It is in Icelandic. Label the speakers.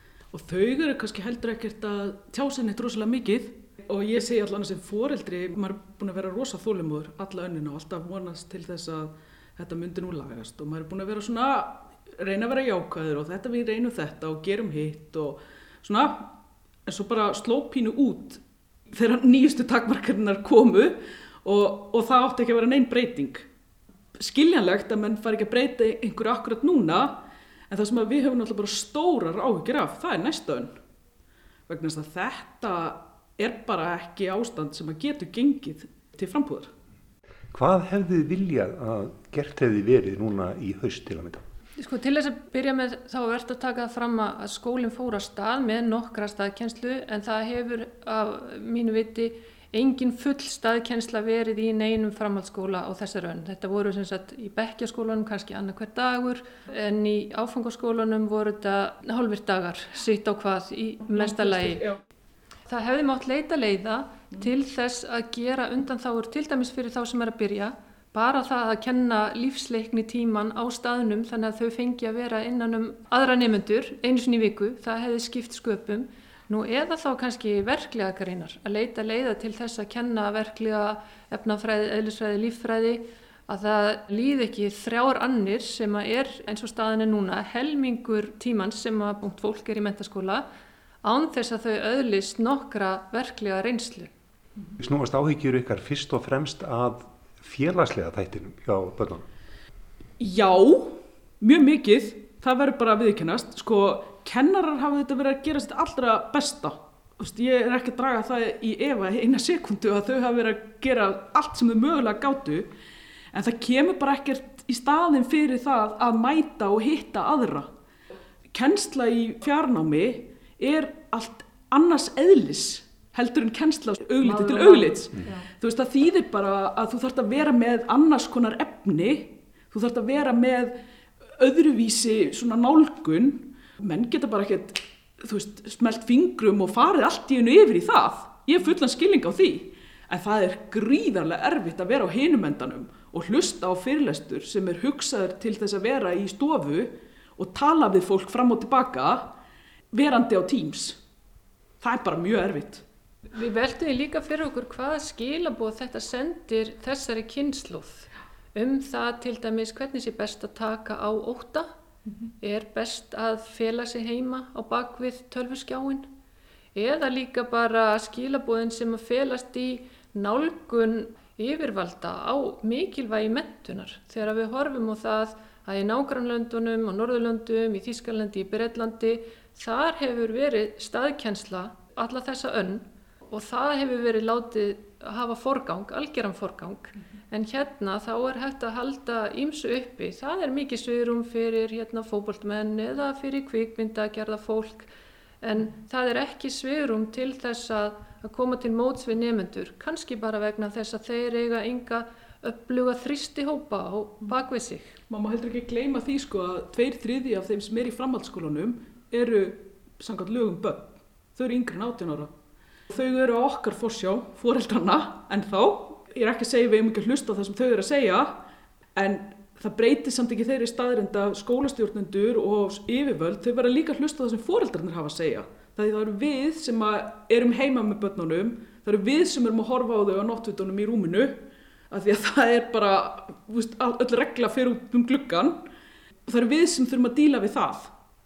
Speaker 1: og þau eru kannski heldur ekkert að tjá sér neitt rosalega mikið. Og ég segi allan sem foreldri maður er búin að vera rosa þólumóður alla önnina og alltaf vonast til þess að þetta myndi nú lagast. Og maður er búin að vera svona reyna að vera jákaður og þetta við reynum þetta og gerum hitt og svona. En svo bara sló pínu út þegar nýjustu takmarkarinnar komu og, og það átti ekki að vera neinn breyting. Skiljanlegt að menn fari ekki að breyta einhverju akkurat núna en það sem við höfum náttúrulega bara stórar áhugir af það er næstaun vegna þess að þetta er bara ekki ástand sem að getur gengið til frambúðar
Speaker 2: Hvað hefði viljað að gert hefði verið núna í haust til að mynda?
Speaker 3: Sko til þess að byrja með þá er verðt að taka það fram að skólinn fóra stað með nokkra staðkjenslu en það hefur af mínu viti engin full staðkensla verið í neinum framhaldsskóla á þessar önn. Þetta voru sem sagt í bekkjaskólanum kannski annað hver dagur en í áfangaskólanum voru þetta hálfur dagar, sitt á hvað í mesta lagi. Það hefði mátt leita leiða til þess að gera undan þáur til dæmis fyrir þá sem er að byrja bara það að kenna lífsleikni tíman á staðnum þannig að þau fengi að vera innan um aðra nefnendur einu sinni viku, það hefði skipt sköpum Nú eða þá kannski verklega greinar að leita leiða til þess að kenna verklega efnafræði, eðlisfræði, líffræði að það líð ekki þrjár annir sem að er eins og staðin er núna helmingur tímans sem að búnt fólk er í mentaskóla án þess að þau öðlist nokkra verklega reynslu.
Speaker 2: Snúast áhyggjur ykkar fyrst og fremst að félagslega þættinum hjá börnunum?
Speaker 1: Já, mjög mikið. Það verður bara að viðkennast. Sko, kennarar hafa þetta verið að gera sitt allra besta. Vist, ég er ekki að draga það í efa eina sekundu að þau hafa verið að gera allt sem þau mögulega gáttu en það kemur bara ekkert í staðin fyrir það að mæta og hitta aðra. Kennsla í fjarnámi er allt annars eðlis heldur en kennsla augliti til auglits. Mm. þú veist það þýðir bara að þú þarfst að vera með annars konar efni þú þarfst að vera með öðruvísi svona nálgun menn geta bara ekkert þú veist, smelt fingrum og farið allt í hennu yfir í það. Ég er fullan skilning á því. En það er gríðarlega erfitt að vera á hinumendanum og hlusta á fyrirlestur sem er hugsaður til þess að vera í stofu og tala við fólk fram og tilbaka verandi á Teams. Það er bara mjög erfitt.
Speaker 3: Við veltum líka fyrir okkur hvað skilabóð þetta sendir þessari kynsluð um það til dæmis hvernig sé best að taka á óta Mm -hmm. Er best að fela sig heima á bakvið tölfurskjáin? Eða líka bara skilabóðin sem að felast í nálgun yfirvalda á mikilvægi mentunar þegar við horfum á það að í nágrannlöndunum og norðurlöndum, í Þískalandi, í Breitlandi, þar hefur verið staðkjensla alla þessa önn og það hefur verið látið hafa forgang, algjöran forgang. Mm -hmm en hérna þá er hægt að halda ímsu uppi. Það er mikið sviðrum fyrir hérna, fókbaltmenn eða fyrir kvikmynda að gerða fólk en það er ekki sviðrum til þess að, að koma til móts við nefnendur, kannski bara vegna þess að þeir eiga ynga uppluga þristi hópa á bakvið sig.
Speaker 1: Man má heldur ekki gleyma því sko að tveir þriði af þeim sem er í framhaldsskólanum eru sangat lögum börn. Þau eru yngri en 18 ára. Þau eru okkar fórsjá, fóreldrana, en þá ég er ekki að segja við um ekki að hlusta á það sem þau eru að segja en það breytir samt ekki þeirri staðrinda skólastjórnendur og yfirvöld þau verða líka að hlusta á það sem foreldrarnir hafa að segja. Það eru við sem erum heima með börnunum það eru við sem erum að horfa á þau á nottvitunum í rúminu af því að það er bara veist, öll regla fyrir um gluggan og það eru við sem þurfum að díla við það